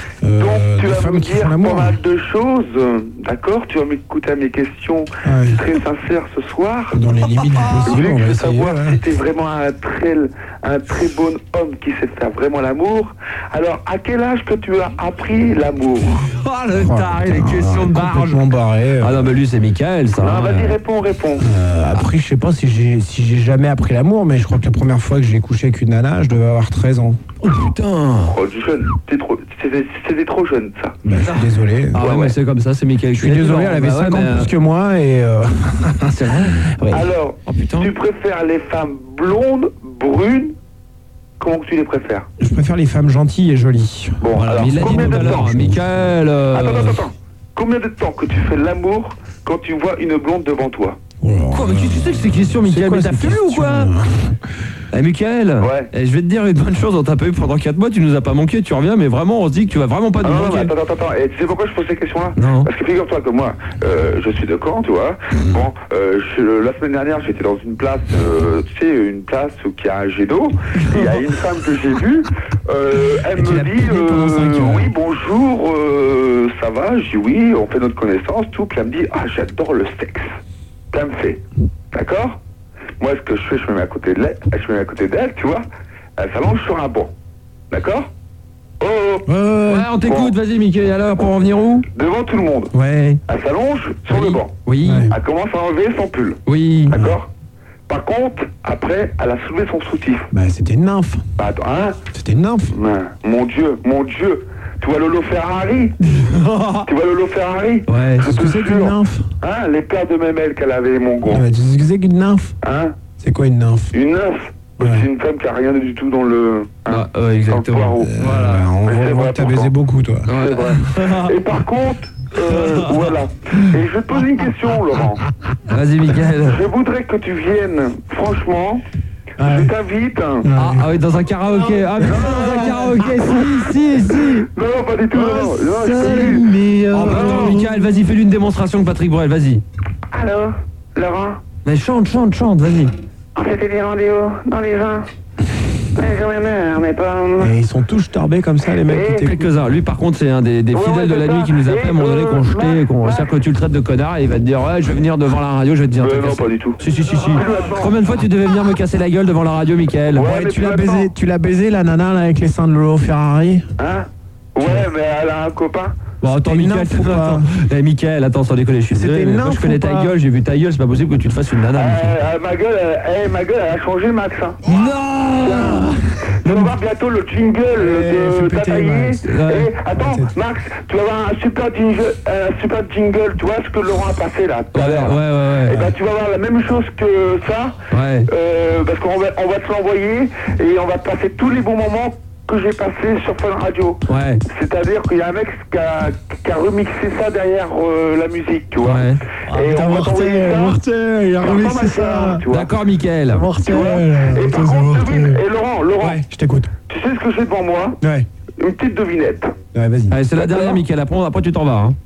Euh, Donc tu des vas me femmes qui font dire pas l'amour. hein. mal de choses, euh, d'accord Tu vas m'écouter à mes questions Ouais. très sincères ce soir. Dans les limites du Je possible, voulais on va essayer. savoir ouais. si t'es vraiment un très, un très bon homme qui sait faire vraiment l'amour. Alors, à quel âge que tu as appris l'amour Oh le Oh, taré, les putain, questions de barge. complètement euh. barré. Ah non, mais lui, c'est Michael, ça. Ah, hein. Vas-y, réponds, réponds. Euh, après, je sais pas si j'ai si j'ai jamais appris l'amour, mais je crois que la première fois que j'ai couché avec une nana, je devais avoir 13 ans. Oh putain. Oh, du jeune, t'es trop, c'était- c'était trop jeune, ça. Bah, je suis désolé. Ah ouais, Ouais, Bah mais ouais. c'est comme ça, c'est Michael. Bah Je suis désolé, elle avait 5 ans plus que moi et euh, C'est vrai. ouais. Alors, Oh putain. tu préfères les femmes blondes, brunes Comment que tu les préfères je préfère les femmes gentilles et jolies. Bon, Voilà, alors, mais il l'a dit combien tout de à temps l'heure, Michael. euh, Attends, attends, attends. Combien de temps que tu fais l'amour quand tu vois une blonde devant toi Oh là Quoi, là. mais tu, tu sais que c'est question, C'est Michael, quoi mais t'as ces fumé ou questions, quoi là Eh, Michael, Ouais. eh, je vais te dire une bonne chose, on t'a pas eu pendant 4 mois, tu nous as pas manqué, tu reviens, mais vraiment, on se dit que tu vas vraiment pas Ah nous non, non, mais manquer. attends, attends, attends. Et tu sais pourquoi je pose ces questions-là Non. Parce que figure-toi que moi, euh, je suis de Caen, tu vois. Hmm. Bon, euh, je suis- le- la semaine dernière, j'étais dans une place, euh, tu sais, une place où il y a un jet d'eau. Et Il y a une femme que j'ai vue. euh, elle Et tu me l'as dit, pédé pendant cinq euh, heures. oui, bonjour, euh, ça va Je dis oui, on fait notre connaissance, tout. Puis elle me dit, ah, j'adore le sexe. Puis elle me fait, d'accord Moi, ce que je fais, je me mets à côté de elle, je me mets à côté d'elle, tu vois. Elle s'allonge sur un banc, d'accord Oh, oh, Ouais, ouais, Ouais, on t'écoute, vas-y, Michael, alors, pour en venir où devant tout le monde. ouais. Ouais. Elle s'allonge sur le banc. Ah, Oui, Ouais. Elle commence à enlever son pull. oui. D'accord Par contre, après, elle a soulevé son soutif. Bah, c'était une nymphe. Bah, attends, hein C'était une nymphe. Ben, Mon Dieu, mon Dieu Tu vois Lolo Ferrari Tu vois Lolo Ferrari Ouais. Je Tu sais ce que te c'est qu'une jure. nymphe Hein Les paires de mamelles qu'elle avait, mon gros. Non, mais Tu sais ce que c'est qu'une nymphe Hein C'est quoi une nymphe Une neuf Ouais. C'est une femme qui a rien du tout dans le... hein, Ah, ouais, dans le exactement. poireau. Voilà, on Mais voit, c'est on voit vrai, que t'as pourtant. baisé beaucoup, toi. C'est vrai. Et par contre, euh, voilà. Et je te pose une question, Laurent. Vas-y, Michael. Je voudrais que tu viennes, franchement, je t'invite... Ah, ah oui, dans un karaoké. Ah, mais dans un karaoké, si, si, si. Non, non, pas du tout, non, non, non, je te Ah, Salut. dis. Oh, bah, attends, Michael, vas-y, fais-lui une démonstration de Patrick Bruel, vas-y. Allô Laurent, Mais chante, chante, chante, vas-y. c'était des rendez-vous dans les vins. Mais j'en ai marre, mais pas... Et ils sont tous torbés comme ça, les mecs qui t'écoutent. Quelques-uns. Lui, par contre, c'est un des, des Ouais, fidèles ouais, de c'est la ça. nuit qui nous appelle à un moment donné, Et, qu'on euh, jetait, qu'on Max- cest que tu le traites de connard et il va te dire Ouais, je vais venir devant la radio, je vais te dire. un Euh, truc non, assez- pas du tout. Si, si, Ah, si, si. Combien de fois tu devais venir me casser la gueule devant la radio, Michael Ouais, Et mais tu l'as puis baisé, maintenant- tu l'as baisé la nana là, avec les seins de Lolo Ferrari Hein Ouais, mais elle a un copain. Bon, attends, C'était une Michael, nymphe ou pas attends. Eh, Michael, attends, sans déconner, je suis C'était désolé, une mais moi, nymphe je connais ou ta pas gueule, j'ai vu ta gueule, c'est pas possible que tu te fasses une nana, Michael. Euh, euh, ma gueule, euh, eh, ma gueule, elle a changé Max. Hein. Non Tu vas voir bientôt le jingle Eh, de fais péter, Tataillé. Max. Ouais. Eh, attends, Max, tu vas avoir un super jingle, un super jingle. Tu vois ce que Laurent a passé là tout à Ouais, ouais, l'heure. Eh ouais. ben, tu vas voir la même chose que ça, Ouais. euh, parce qu'on va, on va te l'envoyer et on va te passer tous les bons moments que j'ai passés sur Fun Radio. Ouais. C'est-à-dire qu'il y a un mec qui a, qui a remixé ça derrière euh, la musique, tu vois. Ouais. Ah, Et on va t'envoyer ça. mortel, il a Ça remis ressemble à ça, tu vois. D'accord, Michael. Tu vois Et par contre, devine, et Laurent, Laurent, Ouais, je t'écoute. tu sais ce que j'ai devant moi Ouais, Une petite devinette. ouais vas-y. Allez, c'est la dernière, Michael. Après, après tu t'en vas. Hein.